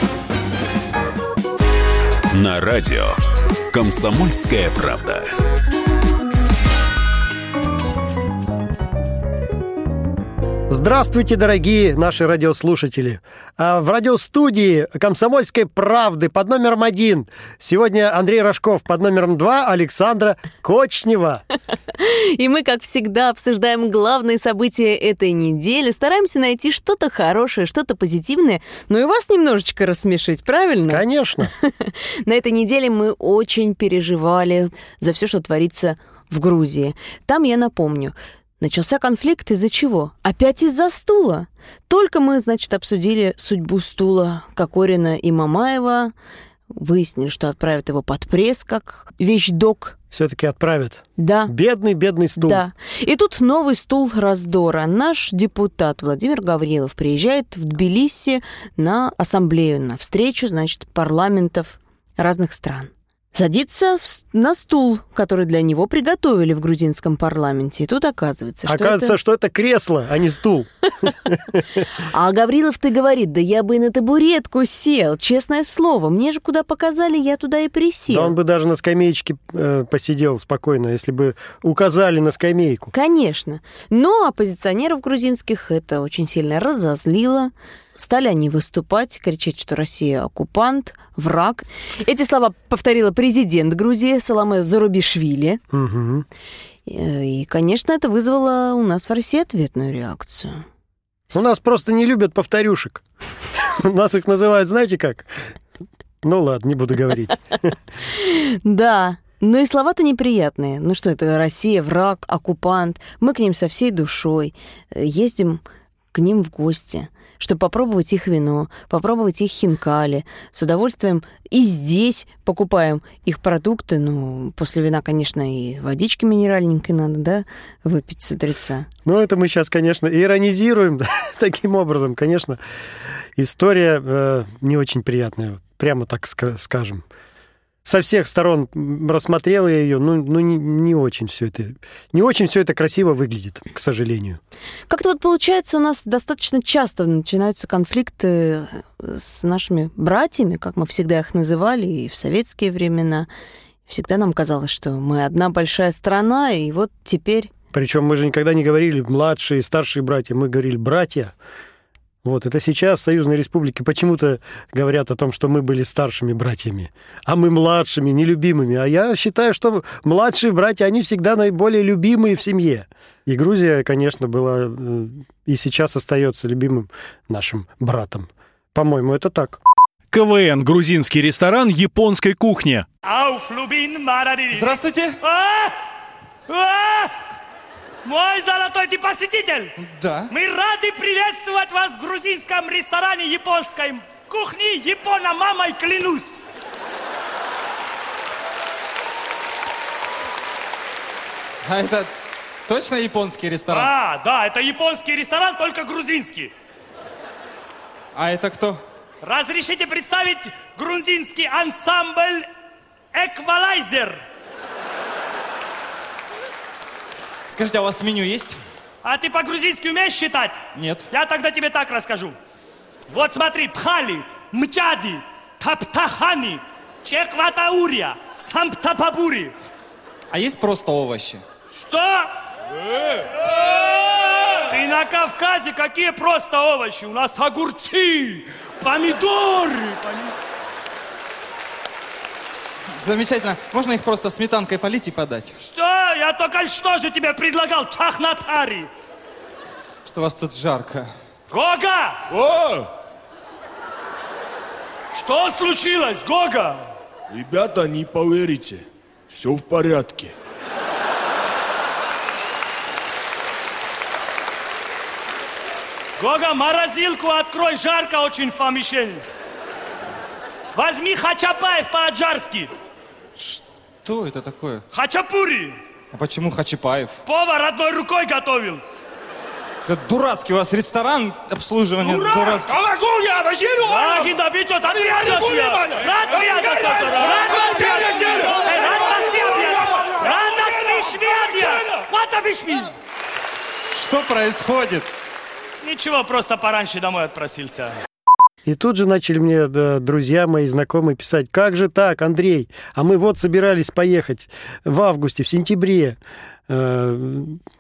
На радио «Комсомольская правда». Здравствуйте, дорогие наши радиослушатели. А В радиостудии «Комсомольской правды» под номером один. Сегодня Андрей Рожков под номером два, Александра Кочнева. И мы, как всегда, обсуждаем главные события этой недели, стараемся найти что-то хорошее, что-то позитивное, но и вас немножечко рассмешить, правильно? Конечно. На этой неделе мы очень переживали за все, что творится в Грузии. Там, я напомню, Начался конфликт из-за чего? Опять из-за стула. Только мы, значит, обсудили судьбу стула Кокорина и Мамаева, выяснили, что отправят его под пресс, как вещдок. Все-таки отправят. Да. Бедный, бедный стул. Да. И тут новый стул раздора. Наш депутат Владимир Гаврилов приезжает в Тбилиси на ассамблею, на встречу, значит, парламентов разных стран. Садится в- на стул, который для него приготовили в грузинском парламенте. И тут оказывается, что Оказывается, это... что это кресло, а не стул. А Гаврилов-то говорит, да я бы и на табуретку сел, честное слово. Мне же куда показали, я туда и присел. Да он бы даже на скамеечке э, посидел спокойно, если бы указали на скамейку. Конечно. Но оппозиционеров грузинских это очень сильно разозлило. Стали они выступать, кричать, что Россия оккупант, враг. Эти слова повторила президент Грузии Саламе Зарубишвили. Э, И, конечно, это вызвало у нас в России ответную реакцию. У нас просто не любят повторюшек. У нас их называют, знаете как? Ну ладно, не буду говорить. Да, но и слова-то неприятные. Ну что это, Россия, враг, оккупант. Мы к ним со всей душой э, ездим к ним в гости, чтобы попробовать их вино, попробовать их хинкали. С удовольствием и здесь покупаем их продукты. Ну, после вина, конечно, и водички минеральненькой надо, да, выпить с утреца. Ну, это мы сейчас, конечно, иронизируем таким образом. Конечно, история э, не очень приятная, прямо так ска- скажем. Со всех сторон рассмотрел я ее, ну, ну не, не очень все это, не очень все это красиво выглядит, к сожалению. Как-то вот получается, у нас достаточно часто начинаются конфликты э, с нашими братьями, как мы всегда их называли, и в советские времена. Всегда нам казалось, что мы одна большая страна, и вот теперь... Причем мы же никогда не говорили младшие, старшие братья, мы говорили братья. Вот, это сейчас в Союзной Республике почему-то говорят о том, что мы были старшими братьями, а мы младшими, нелюбимыми. А я считаю, что младшие братья, они всегда наиболее любимые в семье. И Грузия, конечно, была э, и сейчас остается любимым нашим братом. По-моему, это так. КВН «Грузинский ресторан японской кухни». Ауф, Лубин, Марари. Здравствуйте. Мой золотой ты посетитель! Да. Мы рады приветствовать вас в грузинском ресторане японской кухни Япона мамой клянусь! А это точно японский ресторан? А, да, это японский ресторан, только грузинский. А это кто? Разрешите представить грузинский ансамбль «Эквалайзер». Скажите, а у вас меню есть? А ты по-грузински умеешь считать? Нет. Я тогда тебе так расскажу. Вот смотри, пхали, мчади, таптахани, чекватаурия, самптапабури. А есть просто овощи? Что? Ты на Кавказе какие просто овощи? У нас огурцы, помидоры. пони- Замечательно. Можно их просто сметанкой полить и подать? Что? Я только что же тебе предлагал чахнатари. Что у вас тут жарко. Гога! О, Что случилось, Гога? ребята, не поверите. Все в порядке. Гога, морозилку открой, жарко очень в помещении. Возьми хачапаев по-аджарски. Что это такое? Хачапури. А почему Хачапаев? Повар одной рукой готовил. Это дурацкий у вас ресторан обслуживания. Дурацкий. Обишь ми. Что происходит? Ничего, просто пораньше домой отпросился. И тут же начали мне да, друзья мои, знакомые писать, как же так, Андрей, а мы вот собирались поехать в августе, в сентябре, э,